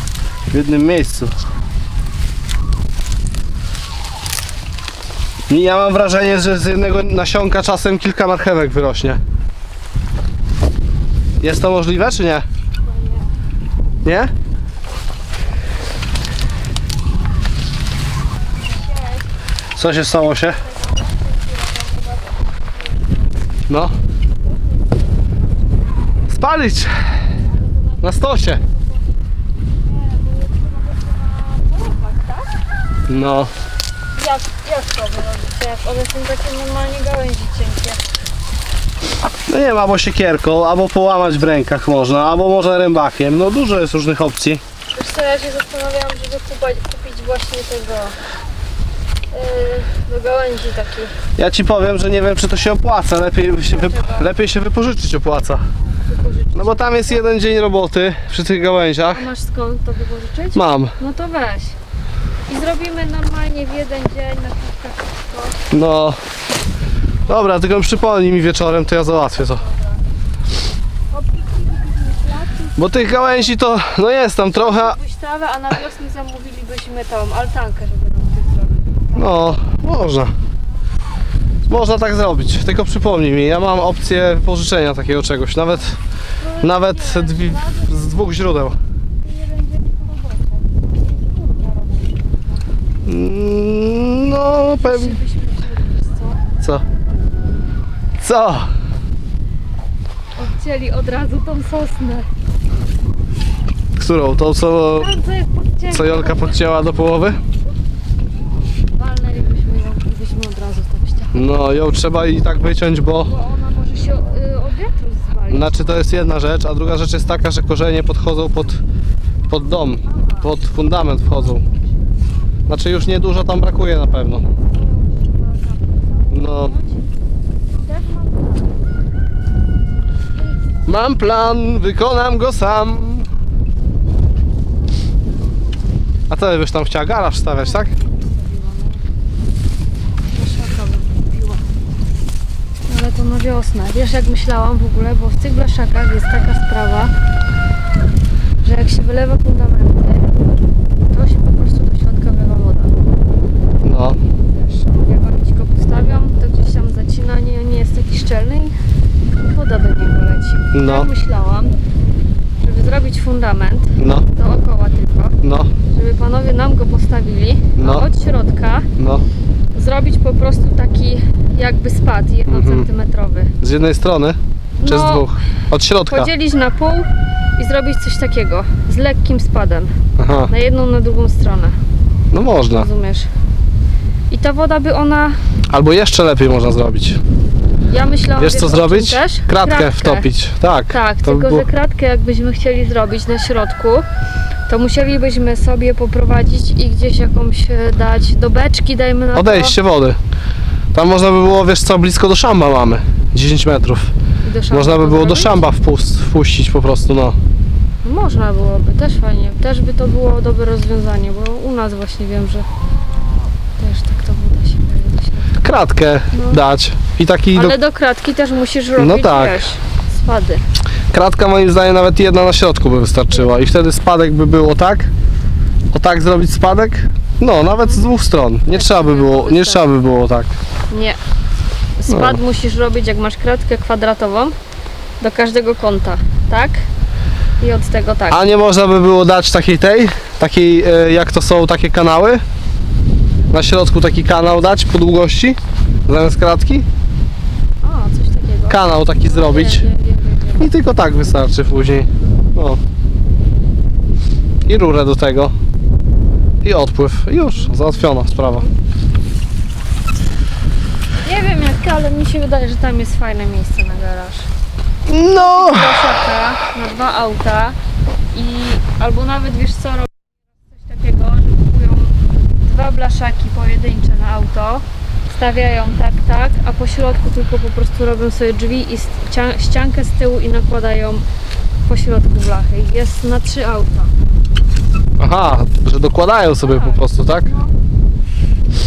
w jednym miejscu. I Ja mam wrażenie, że z jednego nasionka czasem kilka marchewek wyrośnie. Jest to możliwe, czy nie? Nie? Co się stało się? No. Spalić! Na stosie. No. Jak, jak to wy robicie? Jak one są takie normalnie gałęzi cienkie. No nie ma, albo siekierką, albo połamać w rękach można, albo można rębakiem. No dużo jest różnych opcji. Wiesz co, ja się zastanawiałam, żeby kupić, kupić właśnie tego do gałęzi taki. Ja ci powiem, że nie wiem czy to się opłaca. Lepiej się, wyp- lepiej się wypożyczyć opłaca. No bo tam jest jeden dzień roboty przy tych gałęziach. A masz skąd to wypożyczyć? Mam. No to weź. I zrobimy normalnie w jeden dzień na kilka wszystko. No. Dobra, tylko przypomnij mi wieczorem, to ja załatwię to. Bo tych gałęzi to, no jest tam trochę, Pójść trawę, a na wiosnę zamówilibyśmy tą altankę, żeby. No, można. Można tak zrobić, tylko przypomnij mi, ja mam opcję wypożyczenia takiego czegoś, nawet, nawet dwi, z dwóch źródeł. No, pewnie. Co? Co? Odcięli od razu tą sosnę. Którą? Tą, co, co Jolka podcięła do połowy? Walnęlibyśmy ją i byśmy od razu tam ściągnęli. No, ją trzeba i tak wyciąć, bo... Bo ona może się y, od wiatru zwalić. Znaczy to jest jedna rzecz, a druga rzecz jest taka, że korzenie podchodzą pod, pod dom, pod fundament wchodzą. Znaczy już niedużo tam brakuje na pewno. No, Też mam plan. mam plan, wykonam go sam. A co byś tam chciała garaż stawiać, tak? Ale to na wiosnę. Wiesz jak myślałam w ogóle, bo w tych blaszakach jest taka sprawa, że jak się wylewa fundamenty, to się po prostu do środka wlewa woda. No, Wiesz, jak oni ci go postawią, to gdzieś tam zacina, nie, nie jest taki szczelny i woda do niego leci. No. Tak myślałam, żeby zrobić fundament, no, dookoła tylko, no, żeby panowie nam go postawili, No. a od środka no. zrobić po prostu taki jakby spad jednocentymetrowy. Z jednej strony, czy z No. dwóch? Od środka. Podzielić na pół i zrobić coś takiego z lekkim spadem Aha, na jedną, na drugą stronę. no można. Rozumiesz? I ta woda by ona, Albo jeszcze lepiej można zrobić. Ja myślałam, Wiesz co zrobić? Też? Kratkę wtopić. Tak. Tak, to tylko by było... że kratkę jakbyśmy chcieli zrobić na środku, to musielibyśmy sobie poprowadzić i gdzieś jakąś e, dać do beczki, dajmy na Odejście wody. Tam można by było, wiesz co, blisko do szamba mamy. 10 metrów. i do szamba Można by to było do zrobić? szamba wpust, wpuścić po prostu, no. Można byłoby, też fajnie. Też by to było dobre rozwiązanie, bo u nas właśnie wiem, że też tak to woda się do środka. Kratkę No. dać. I taki do... Ale do kratki też musisz robić, No tak. wiesz, spady. kratka moim zdaniem nawet jedna na środku by wystarczyła. I wtedy spadek by było tak. O tak zrobić spadek? No, nawet z dwóch stron. Nie Tak, trzeba by to było, nie trzeba by było tak. Nie. Spad musisz robić, jak masz kratkę kwadratową, do każdego kąta, tak? I od tego tak. A nie można by było dać takiej tej, takiej e, jak to są takie kanały? Na środku taki kanał dać po długości zamiast kratki? A, coś takiego. Kanał taki zrobić Nie, nie, nie, nie, i tylko tak wystarczy później. O. I rurę do tego. I odpływ. Już, załatwiona sprawa. Nie wiem jak, ale mi się wydaje, że tam jest fajne miejsce na garaż. No! Blaszaka na dwa auta i albo nawet wiesz co, robią coś takiego, że kupują dwa blaszaki pojedyncze na auto, stawiają tak, tak, a po środku tylko po prostu robią sobie drzwi i ścia- ściankę z tyłu i nakładają po środku blachy. Jest na trzy auta. Aha, że dokładają sobie po prostu, tak? No.